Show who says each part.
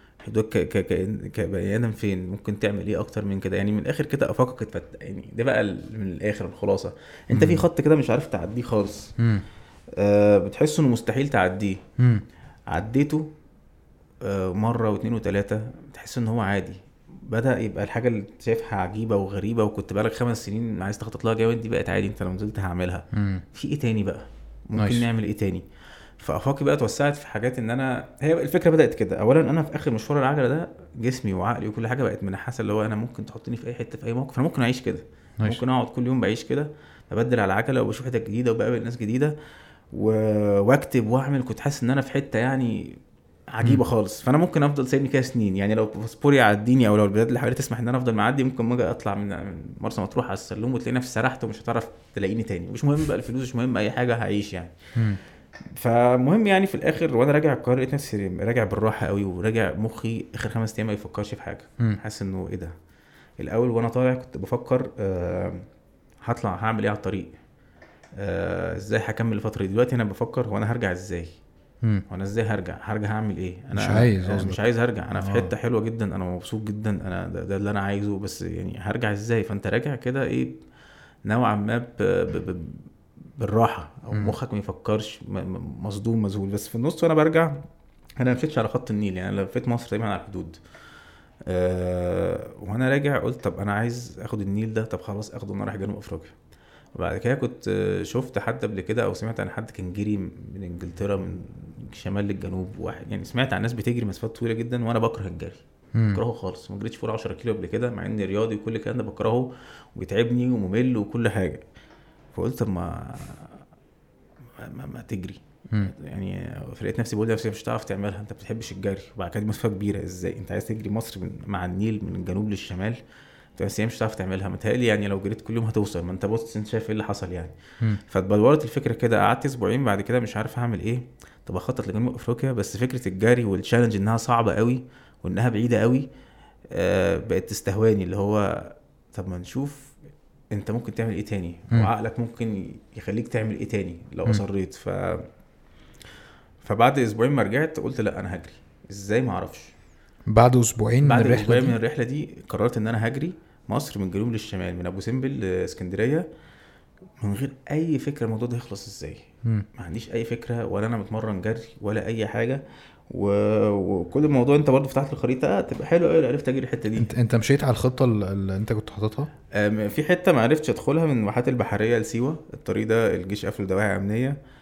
Speaker 1: حدودك ك ك ك كبني آدم فين ممكن تعمل إيه أكتر من كده يعني من الآخر كده افاقك اتفتح يعني ده بقى من الآخر الخلاصة انت في. خط كده مش عارف تعديه خالص. آه بتحس انه مستحيل تعديه
Speaker 2: مم.
Speaker 1: عديته آه مرة واثنين وثلاثه بتحس ان هو عادي بدأ يبقى الحاجة اللي شايفها عجيبة وغريبة وكنت بقالك خمس سنين عايز تخطط لها جامد دي بقت عادي انت لو نزلت هعملها
Speaker 2: مم.
Speaker 1: في إيه تاني بقى ممكن
Speaker 2: نايس.
Speaker 1: نعمل إيه تاني فأفاقي بقى اتوسعت في حاجات إن أنا هي الفكرة بدأت كده. اولا أنا في آخر مشوار العجلة ده جسمي وعقلي وكل حاجة بقت منحاسة اللي هو أنا ممكن تحطني في أي حتة في أي موقف. أنا ممكن أعيش كده.
Speaker 2: نايس.
Speaker 1: ممكن أقعد كل يوم بعيش كده ببدل على العجله وبشوف حتت جديدة وبقابل ناس جديدة و... وأكتب وأعمل. كنت حاسس إن أنا في حتة يعني عجيبة
Speaker 2: مم.
Speaker 1: خالص. فأنا ممكن أفضل سايبني كده سنين. يعني لو باسبوري يعديني أو لو البلاد اللي حوالي تسمح إن أنا أفضل معدي ممكن ما أجي أطلع من مرسى مطروح على السلوم وتلاقي نفسي سرحت ومش هتعرف تلاقيني تاني. مش مهم بقى الفلوس مش مهم أي حاجة هعيش يعني.
Speaker 2: مم.
Speaker 1: فمهم يعني في الآخر وأنا راجع القاهرة لقيت نفسي راجع بالراحة قوي وراجع مخي آخر خمس أيام ما يفكرش في
Speaker 2: حاجة.
Speaker 1: حاسس إنه إيه ده؟ الأول وأنا طالع كنت بفكر آه، هطلع هعمل إيه على الطريق؟ آه، إزاي هكمل الفترة دي؟ دلوقتي أنا بفكر هو أنا هرجع
Speaker 2: إزاي.
Speaker 1: وأنا إزاي هرجع؟ هرجع هعمل إيه؟ أنا
Speaker 2: مش عايز
Speaker 1: أنا. مش عايز ارجع أنا في
Speaker 2: آه.
Speaker 1: حتة حلوة جدا أنا مبسوط جدا أنا ده, ده اللي أنا عايزه بس يعني هرجع إزاي؟ فأنت راجع كده إيه نوعا ما ب... ب... ب... بالراحة
Speaker 2: أو.
Speaker 1: مخك ما يفكرش مصدوم مذهول. بس في النص وأنا برجع أنا ما مشيتش على خط النيل يعني أنا لفيت مصر تقريبا على الحدود. أه وأنا راجع قلت طب أنا عايز آخد النيل ده طب خلاص آخده وأنا رايح جنوب أفريقيا. وبعد كده كنت آه، شفت حد قبل كده أو سمعت عن حد كان جري من إنجلترا من الشمال للجنوب واحد يعني سمعت عن ناس بتجري مسافات طويلة جدا وأنا بكره الجري. بكرهه خالص. ما جريتش فوق 10 كيلو قبل كده مع إني رياضي وكل الكلام ده بكرهه وبيتعبني وممل وكل حاجة. فقلت طب ما ما, ما تجري. يعني فلقيت نفسي بقول لنفسي مش هتعرف تعملها انت ما بتحبش الجري. وبعد كده مسافه كبيرة. إزاي؟ انت عايز تجري مصر من مع النيل من الجنوب للشمال؟ بس هي مش هتعرف تعملها. متهيألي يعني لو جريت كل يوم هتوصل. ما انت بص انت شايف إيه اللي حصل يعني. فاتبلورت الفكرة كده. قعدت أسبوعين بعد كده مش عارف هعمل إيه. طب اخطط لجنوب افريقيا. بس فكرة الجري والتشالنج انها صعبة قوي وانها بعيدة قوي آه بقت تستهواني. اللي هو طب ما نشوف انت ممكن تعمل إيه تاني؟
Speaker 2: مم.
Speaker 1: وعقلك ممكن يخليك تعمل إيه تاني لو. اصريت؟ ف فبعد أسبوعين ما رجعت قلت لا أنا هجري. إزاي؟ ما أعرفش.
Speaker 2: بعد أسبوعين من
Speaker 1: بعد
Speaker 2: الرحلة
Speaker 1: أسبوعين من الرحلة دي قررت ان أنا هجري مصر من الجنوب للشمال من ابو سمبل لاسكندرية من غير أي فكرة الموضوع ده يخلص
Speaker 2: إزاي.
Speaker 1: ما عنديش أي فكرة ولا أنا متمرن جري ولا أي حاجة. و... وكل الموضوع أنت برضو فتحت الخريطة تبقى حلو قوي عرفت أجري الحتة دي.
Speaker 2: انت أنت مشيت على الخطة ال- اللي أنت كنت حاططها؟
Speaker 1: في حتة ما عرفتش أدخلها من الواحات البحرية لسيوة. الطريق ده الجيش قفل دواعي أمنية.